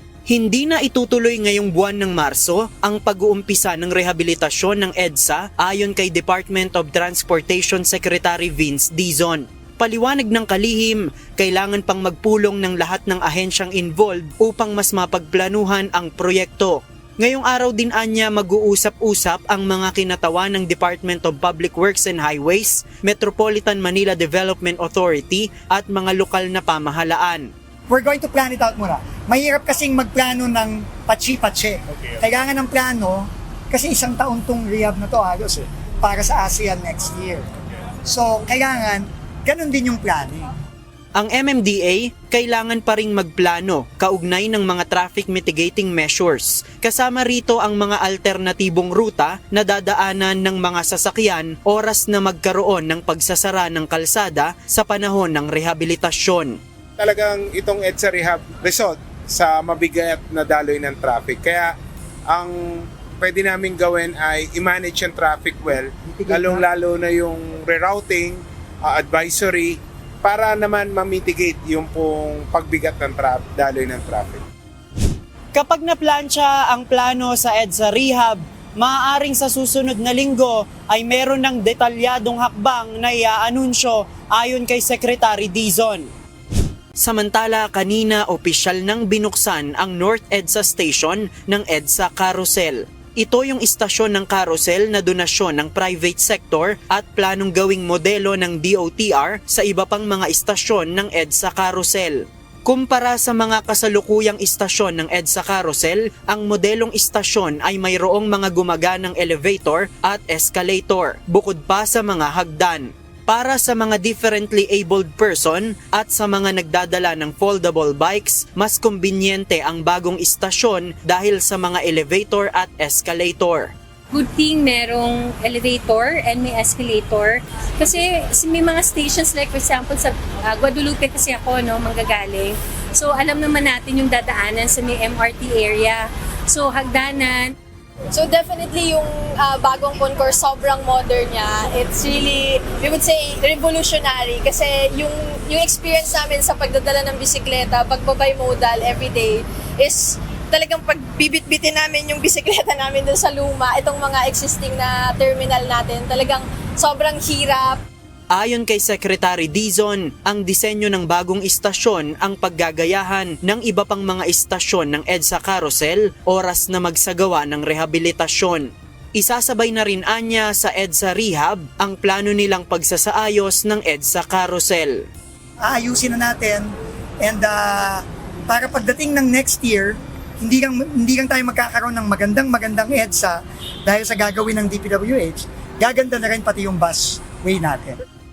Hindi na itutuloy ngayong buwan ng Marso ang pag-uumpisa ng rehabilitasyon ng EDSA ayon kay Department of Transportation Secretary Vince Dizon. Paliwanag ng kalihim, kailangan pang magpulong ng lahat ng ahensyang involved upang mas mapagplanuhan ang proyekto. Ngayong araw din anya mag-uusap-usap ang mga kinatawan ng Department of Public Works and Highways, Metropolitan Manila Development Authority at mga lokal na pamahalaan. We're going to plan it out muna. Mahirap kasing magplano ng patsi-patsi. Kailangan ng plano, kasi isang taon tong rehab na to halos eh, para sa ASEAN next year. So, kailangan, ganun din yung planning. Ang MMDA kailangan pa ring magplano kaugnay ng mga traffic mitigating measures. Kasama rito ang mga alternatibong ruta na dadaanan ng mga sasakyan oras na magkaroon ng pagsasara ng kalsada sa panahon ng rehabilitasyon. talagang itong EDSA Rehab result sa mabigat na daloy ng traffic. Kaya ang pwede namin gawin ay i-manage yung traffic well, lalong-lalo na yung rerouting, uh, advisory, para naman ma-mitigate yung pong pagbigat ng tra- daloy ng traffic. Kapag naplansya ang plano sa EDSA Rehab, maaaring sa susunod na linggo ay meron ng detalyadong hakbang na iaanunsyo ayon kay Secretary Dizon. Samantala, kanina opisyal nang binuksan ang North EDSA Station ng EDSA Carousel. Ito yung istasyon ng carousel na donasyon ng private sector at planong gawing modelo ng DOTR sa iba pang mga istasyon ng EDSA Carousel. Kumpara sa mga kasalukuyang istasyon ng EDSA Carousel, ang modelong istasyon ay mayroong mga gumaganang elevator at escalator, bukod pa sa mga hagdan. Para sa mga differently abled person at sa mga nagdadala ng foldable bikes, mas kumbinyente ang bagong istasyon dahil sa mga elevator at escalator. good thing merong elevator and may escalator. Kasi may mga stations like for example sa uh, Guadalupe kasi ako no, manggagaling. So alam naman natin yung dadaanan sa may MRT area. So hagdanan, So definitely yung ah, bagong concourse sobrang modern niya. It's really we would say revolutionary kasi yung yung experience namin sa pagdadala ng bisikleta, pagbabay-modal every day is talagang pagbibit-bitin namin yung bisikleta namin dun sa luma, itong mga existing na terminal natin, talagang sobrang hirap. Ayon kay Secretary Dizon, ang disenyo ng bagong istasyon ang paggagayahan ng iba pang mga istasyon ng EDSA Carousel oras na magsagawa ng rehabilitasyon. Isasabay na rin anya sa EDSA Rehab ang plano nilang pagsasaayos ng EDSA Carousel. Aayusin na natin and uh, para pagdating ng next year, hindi lang, hindi lang tayo magkakaroon ng magandang magandang EDSA dahil sa gagawin ng DPWH, gaganda na rin pati yung busway natin.